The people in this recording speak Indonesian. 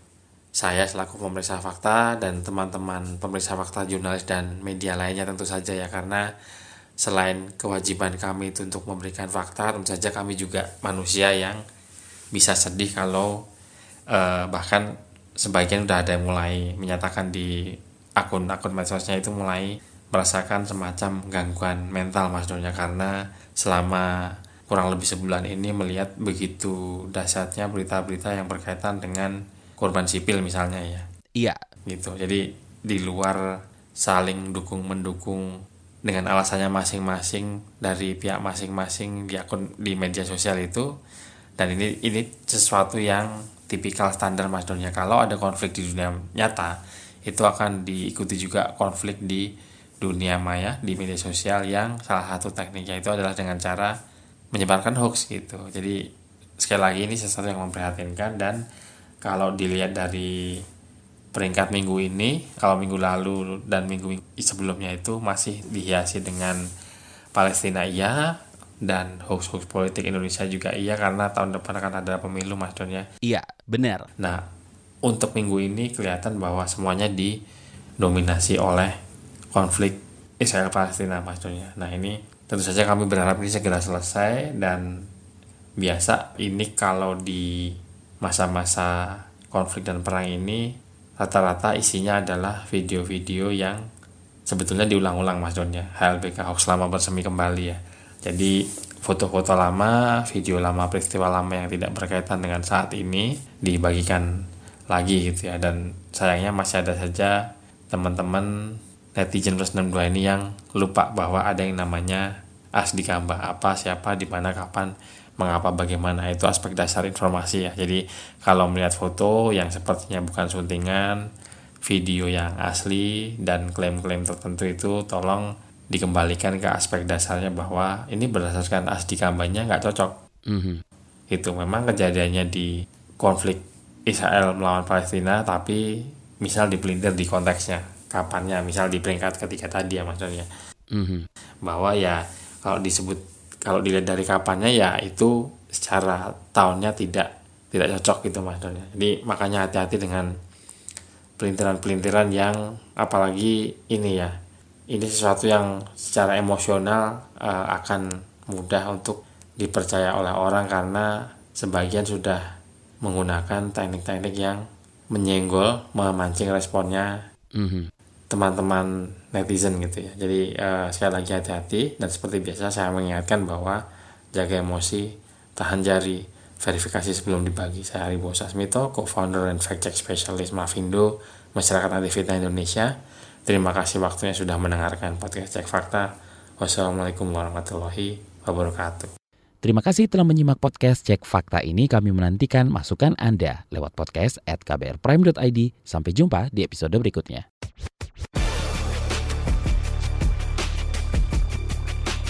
Saya selaku pemeriksa fakta dan teman-teman pemeriksa fakta jurnalis dan media lainnya tentu saja ya karena selain kewajiban kami itu untuk memberikan fakta, tentu saja kami juga manusia yang bisa sedih kalau eh, bahkan sebagian udah ada yang mulai menyatakan di akun-akun medsosnya itu mulai merasakan semacam gangguan mental mas Donya karena selama kurang lebih sebulan ini melihat begitu dahsyatnya berita-berita yang berkaitan dengan korban sipil misalnya ya. Iya. Gitu. Jadi di luar saling dukung mendukung dengan alasannya masing-masing dari pihak masing-masing di akun di media sosial itu dan ini ini sesuatu yang tipikal standar Mas Donya kalau ada konflik di dunia nyata itu akan diikuti juga konflik di dunia maya di media sosial yang salah satu tekniknya itu adalah dengan cara menyebarkan hoax gitu. Jadi sekali lagi ini sesuatu yang memprihatinkan dan kalau dilihat dari peringkat minggu ini kalau minggu lalu dan minggu sebelumnya itu masih dihiasi dengan Palestina iya dan hoax-hoax politik Indonesia juga iya karena tahun depan akan ada pemilu Mas Don ya. Iya, benar. Nah, untuk minggu ini kelihatan bahwa semuanya didominasi oleh konflik Israel Palestina Mas Don ya. Nah, ini tentu saja kami berharap ini segera selesai dan biasa ini kalau di masa-masa konflik dan perang ini rata-rata isinya adalah video-video yang sebetulnya diulang-ulang Mas Don ya. HLBK hoax lama bersemi kembali ya jadi foto-foto lama, video lama, peristiwa lama yang tidak berkaitan dengan saat ini dibagikan lagi gitu ya. Dan sayangnya masih ada saja teman-teman netizen plus 62 ini yang lupa bahwa ada yang namanya asli gambar apa, siapa, di mana, kapan, mengapa, bagaimana. Itu aspek dasar informasi ya. Jadi kalau melihat foto yang sepertinya bukan suntingan, video yang asli dan klaim-klaim tertentu itu tolong dikembalikan ke aspek dasarnya bahwa ini berdasarkan asli kampanye nggak cocok. Mm-hmm. Itu memang kejadiannya di konflik Israel melawan Palestina, tapi misal dipelintir di konteksnya, kapannya, misal di peringkat ketiga tadi ya maksudnya. Mm-hmm. Bahwa ya kalau disebut kalau dilihat dari kapannya ya itu secara tahunnya tidak tidak cocok gitu maksudnya. Jadi makanya hati-hati dengan pelintiran-pelintiran yang apalagi ini ya ini sesuatu yang secara emosional uh, akan mudah untuk dipercaya oleh orang karena sebagian sudah menggunakan teknik-teknik yang menyenggol, memancing responnya mm-hmm. teman-teman netizen gitu ya. Jadi uh, sekali lagi hati-hati dan seperti biasa saya mengingatkan bahwa jaga emosi, tahan jari, verifikasi sebelum dibagi. Saya Aribo Sasmito, co-founder dan fact check specialist Mavindo, Masyarakat Anti Fitnah Indonesia. Terima kasih waktunya sudah mendengarkan podcast Cek Fakta. Wassalamualaikum warahmatullahi wabarakatuh. Terima kasih telah menyimak podcast Cek Fakta ini. Kami menantikan masukan Anda lewat podcast at kbrprime.id. Sampai jumpa di episode berikutnya.